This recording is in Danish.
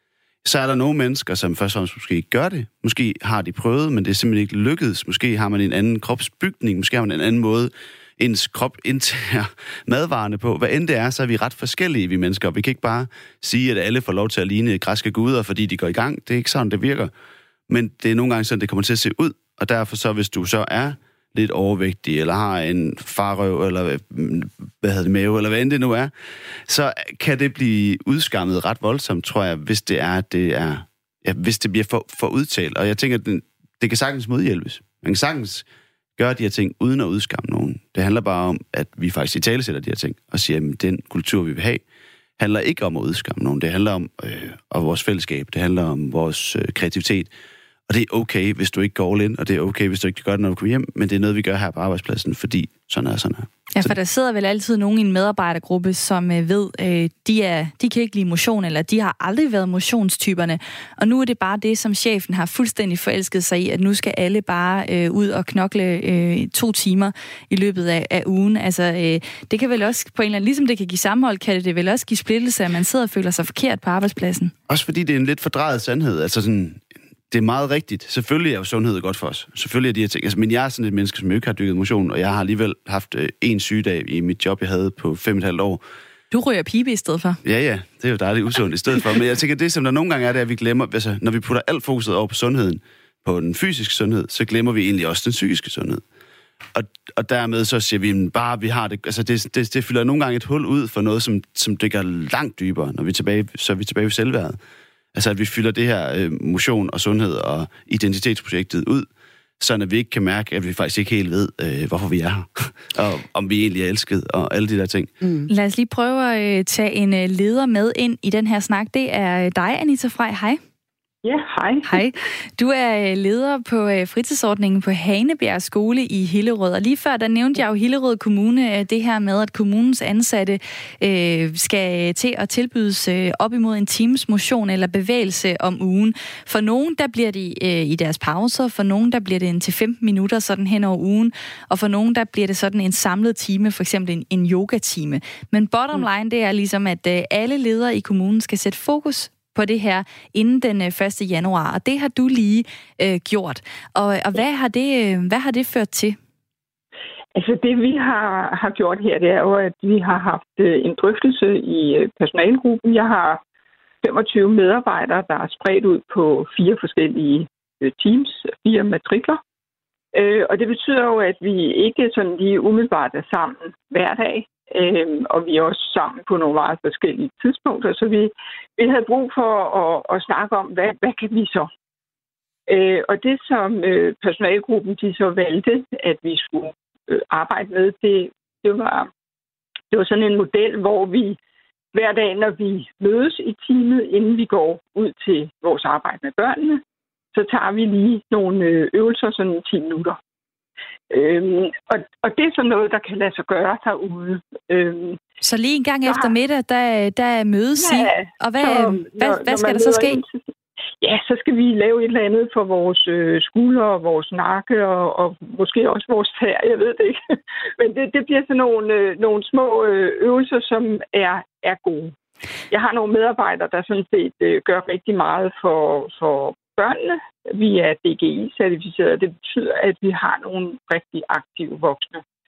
så er der nogle mennesker, som først og fremmest måske ikke gør det. Måske har de prøvet, men det er simpelthen ikke lykkedes. Måske har man en anden kropsbygning, måske har man en anden måde, ens krop indtager madvarerne på. Hvad end det er, så er vi ret forskellige, vi mennesker. Vi kan ikke bare sige, at alle får lov til at ligne græske guder, fordi de går i gang. Det er ikke sådan, det virker. Men det er nogle gange sådan, det kommer til at se ud. Og derfor så, hvis du så er lidt overvægtig, eller har en farrøv, eller mm, hvad hedder det, mave, eller hvad end det nu er, så kan det blive udskammet ret voldsomt, tror jeg, hvis det er, det er, ja, hvis det bliver for, for udtalt. Og jeg tænker, det, det kan sagtens modhjælpes. Man kan sagtens gøre de her ting uden at udskamme nogen. Det handler bare om, at vi faktisk i tale sætter de her ting, og siger, at den kultur, vi vil have, handler ikke om at udskamme nogen. Det handler om øh, og vores fællesskab. Det handler om vores øh, kreativitet. Og det er okay, hvis du ikke går all in, og det er okay, hvis du ikke gør det, når du kommer hjem, men det er noget, vi gør her på arbejdspladsen, fordi sådan er sådan her. Ja, for der sidder vel altid nogen i en medarbejdergruppe, som øh, ved, øh, de, er, de kan ikke lide motion, eller de har aldrig været motionstyperne. Og nu er det bare det, som chefen har fuldstændig forelsket sig i, at nu skal alle bare øh, ud og knokle øh, to timer i løbet af, af ugen. Altså, øh, det kan vel også på en eller anden, ligesom det kan give sammenhold, kan det, det vel også give splittelse, at man sidder og føler sig forkert på arbejdspladsen. Også fordi det er en lidt fordrejet sandhed. Altså sådan, det er meget rigtigt. Selvfølgelig er jo sundhed godt for os. Selvfølgelig er de her ting. Altså, men jeg er sådan et menneske, som ikke har dykket motion, og jeg har alligevel haft øh, en sygedag i mit job, jeg havde på fem og et halvt år. Du ryger pibe i stedet for. Ja, ja. Det er jo dejligt usundt i stedet for. Men jeg tænker, det som der nogle gange er, det er, at vi glemmer, altså, når vi putter alt fokuset over på sundheden, på den fysiske sundhed, så glemmer vi egentlig også den psykiske sundhed. Og, og dermed så siger vi, bare vi har det, altså det, det, det fylder nogle gange et hul ud for noget, som, som dykker langt dybere, når vi er tilbage, så er vi tilbage ved selvværdet. Altså, at vi fylder det her øh, motion og sundhed og identitetsprojektet ud, så at vi ikke kan mærke, at vi faktisk ikke helt ved, øh, hvorfor vi er her, og om vi egentlig er elsket, og alle de der ting. Mm. Lad os lige prøve at øh, tage en øh, leder med ind i den her snak. Det er øh, dig, Anita Frej. Hej. Ja, hej. Hej. Du er øh, leder på øh, fritidsordningen på Hanebjerg Skole i Hillerød. Og lige før, der nævnte jeg jo Hillerød Kommune øh, det her med, at kommunens ansatte øh, skal til at tilbydes øh, op imod en times motion eller bevægelse om ugen. For nogen, der bliver de øh, i deres pauser. For nogen, der bliver det en til 15 minutter sådan hen over ugen. Og for nogen, der bliver det sådan en samlet time, for eksempel en, en yoga-time. Men bottom mm. line, det er ligesom, at øh, alle ledere i kommunen skal sætte fokus på det her inden den øh, 1. Januar, og det har du lige øh, gjort. Og, og hvad, har det, øh, hvad har det ført til? Altså det vi har, har gjort her, det er jo, at vi har haft øh, en drøftelse i personalgruppen. Jeg har 25 medarbejdere, der er spredt ud på fire forskellige teams, fire matrikler. og det betyder jo, at vi ikke sådan lige umiddelbart er sammen hver dag. Øhm, og vi er også sammen på nogle meget forskellige tidspunkter, så vi, vi havde brug for at, at snakke om, hvad, hvad kan vi så? Øh, og det, som øh, personalgruppen de så valgte, at vi skulle øh, arbejde med, det, det, var, det var sådan en model, hvor vi hver dag, når vi mødes i teamet, inden vi går ud til vores arbejde med børnene, så tager vi lige nogle øh, øvelser, sådan 10 minutter. Øhm, og, og det er sådan noget, der kan lade sig gøre derude. Øhm, så lige en gang ja, efter middag, der, der mødes ja, I, og hvad, så, hvad, når, hvad skal der så ske? Ind, ja, så skal vi lave et eller andet for vores øh, skuldre og vores nakke og, og måske også vores tær, jeg ved det ikke. Men det, det bliver sådan nogle, øh, nogle små øh, øvelser, som er, er gode. Jeg har nogle medarbejdere, der sådan set øh, gør rigtig meget for, for børnene. Vi er DGI-certificeret. Det betyder, at vi har nogle rigtig aktive voksne.